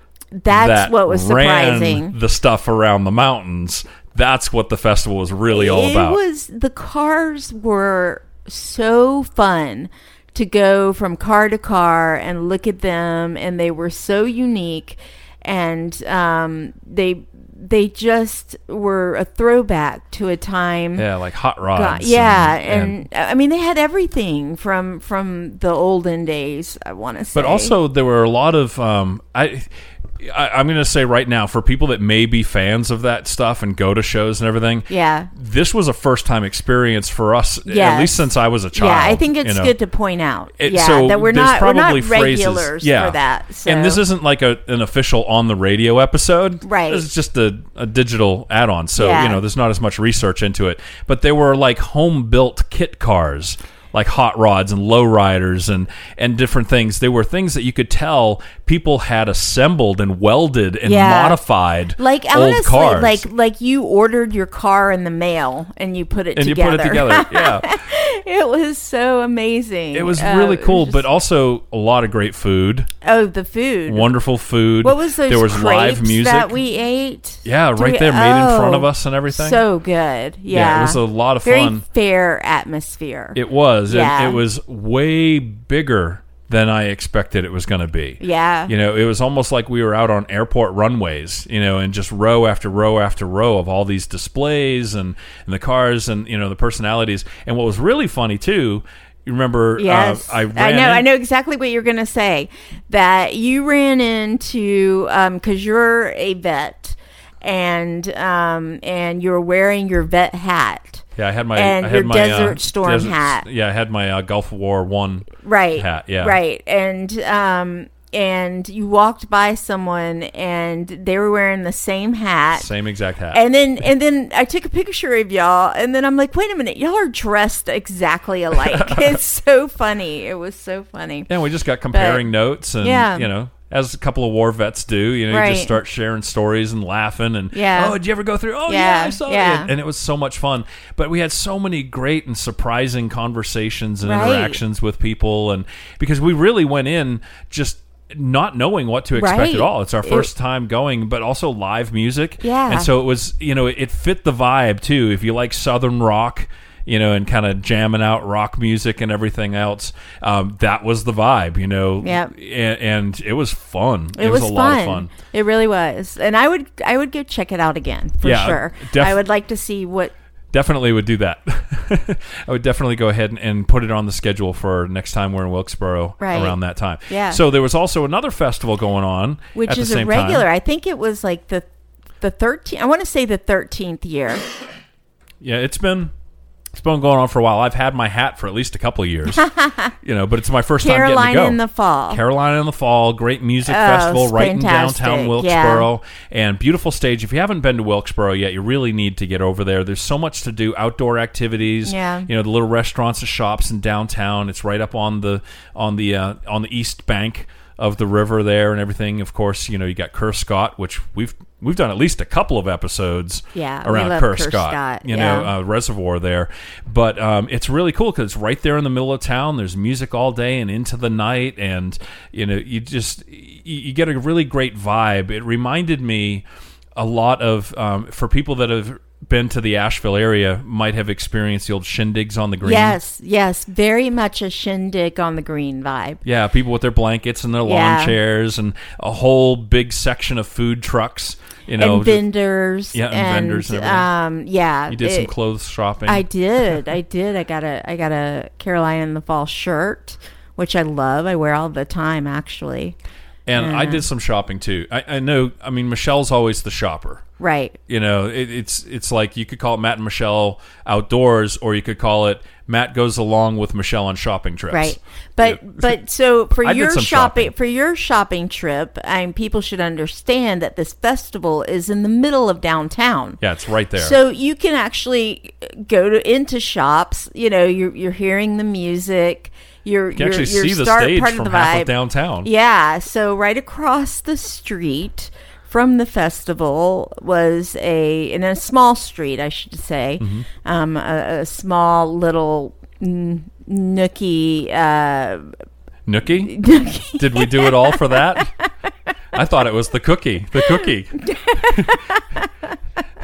That's that what was ran surprising. the stuff around the mountains. That's what the festival was really all it about. was the cars were so fun to go from car to car and look at them and they were so unique and um, they they just were a throwback to a time yeah, like hot God, rods. yeah and, i mean they had everything from from the olden days i want to say But also, there were a lot of um, I. I, I'm going to say right now, for people that may be fans of that stuff and go to shows and everything, yeah this was a first time experience for us, at Yes. least since I was a child. yeah i think it's you know. good to point out It- yeah Eh, so that we're there's not we're probably not phrases, regulars yeah. for that so. And this isn't like a, an official on the radio episode. Right. It's just a, a digital add on. So, Yeah. you know, there's not as much research into it. But there were like home built kit cars, like hot rods and low riders and, and different things. There were things that you could tell people had assembled and welded and Yeah. modified Like old honestly, cars. like like you ordered your car in the mail and you put it and together. you put it together. Yeah. it was so amazing. It was Uh, really cool, just- but also a lot of great food, oh, the food. wonderful food. what was those There was crepes live music. that we ate? Yeah, Do right we- there, made in front oh, of us and everything. So good. Yeah. Yeah, it was a lot of Very fun. fair atmosphere. It uh, was. and Yeah. It, was way bigger than I expected it was going to be. Yeah. You know, it was almost like we were out on airport runways, you know, and just row after row after row of all these displays and, and the cars and, you know, the personalities. And what was really funny, too, you remember Yes, uh, I ran know. in- I know exactly what you're going to say. That you ran into because um, you're a vet, and um, and you're wearing your vet hat. Yeah, I had my And I had your my, Desert uh, Storm hat. Yeah, I had my uh, Gulf War One. right hat, yeah. right and um and you walked by someone and they were wearing the same hat Same exact hat. and then and then I took a picture of y'all and then I'm like wait a minute y'all are dressed exactly alike it's so funny it was so funny Yeah, we just got comparing notes and Yeah. you know, as a couple of war vets do, you know, you Right. just start sharing stories and laughing and Yeah. oh, did you ever go through? Oh yeah, Yeah, I saw yeah. it. And it was so much fun. But we had so many great and surprising conversations and Right. interactions with people and because we really went in just not knowing what to expect Right. at all. It's our It- first time going, but also live music. Yeah. And so it was, you know, it fit the vibe too. If you like Southern rock, you know, and kind of jamming out rock music and everything else, um, that was the vibe, you know. Yep. A- And, it was fun. It, it was, a fun. lot of fun. It really was, and I would I would go check it out again for Yeah, sure. def- I would like to see what. Definitely would do that. I would definitely go ahead and, and put it on the schedule for next time we're in Wilkesboro Right. around that time. Yeah. So there was also another festival going on, which at is the a same regular. Time. I think it was like the the thirteenth. I want to say the thirteenth year. Yeah, it's been. It's been going on for a while. I've had my hat for at least a couple of years, you know, but it's my first time getting to Carolina go. in the fall. Carolina in the Fall, great music Oh, festival it's right in downtown fantastic, Wilkesboro, and beautiful stage. If you haven't been to Wilkesboro yet, you really need to get over there. There's so much to do, outdoor activities. Yeah. you know the little restaurants and shops in downtown. It's right up on the on the uh, on the east bank of the river there and everything. Of course, you know you got Kerr Scott, which we've we've done at least a couple of episodes Yeah, we around love Kerr Kerr Scott, Scott, you yeah. know uh, reservoir there. But um, it's really cool because it's right there in the middle of town. There's music all day and into the night, and you know you just you, you get a really great vibe. It reminded me a lot of um, for people that have been to the Asheville area might have experienced the old shindigs on the green. Yes, yes, very much a shindig on the green vibe. Yeah, people with their blankets and their lawn Yeah. chairs and a whole big section of food trucks, you know. and vendors, Yeah, and vendors and everything. um, yeah, you did some it- clothes shopping. I did. I did. I got a I got a Carolina in the Fall shirt, which I love. I wear all the time actually. and I Mm. did some shopping too. I, I know, I mean, Michelle's always the shopper. Right. you know it, it's it's like you could call it matt and michelle outdoors or you could call it matt goes along with michelle on shopping trips Right. But Yeah. but so for I did your some shopping, shopping. for your shopping trip, I mean, people should understand that this festival is in the middle of downtown. yeah it's right there So you can actually uh, go to into shops. You know, you're you're hearing the music. You're you you can are actually you're see the start stage part from of the half of vibe. downtown Yeah, so right across the street from the festival was a in a small street, I should say, Mm-hmm. um, a, a small little n- nookie. Uh, nookie did we do it all for that i thought it was the cookie the cookie so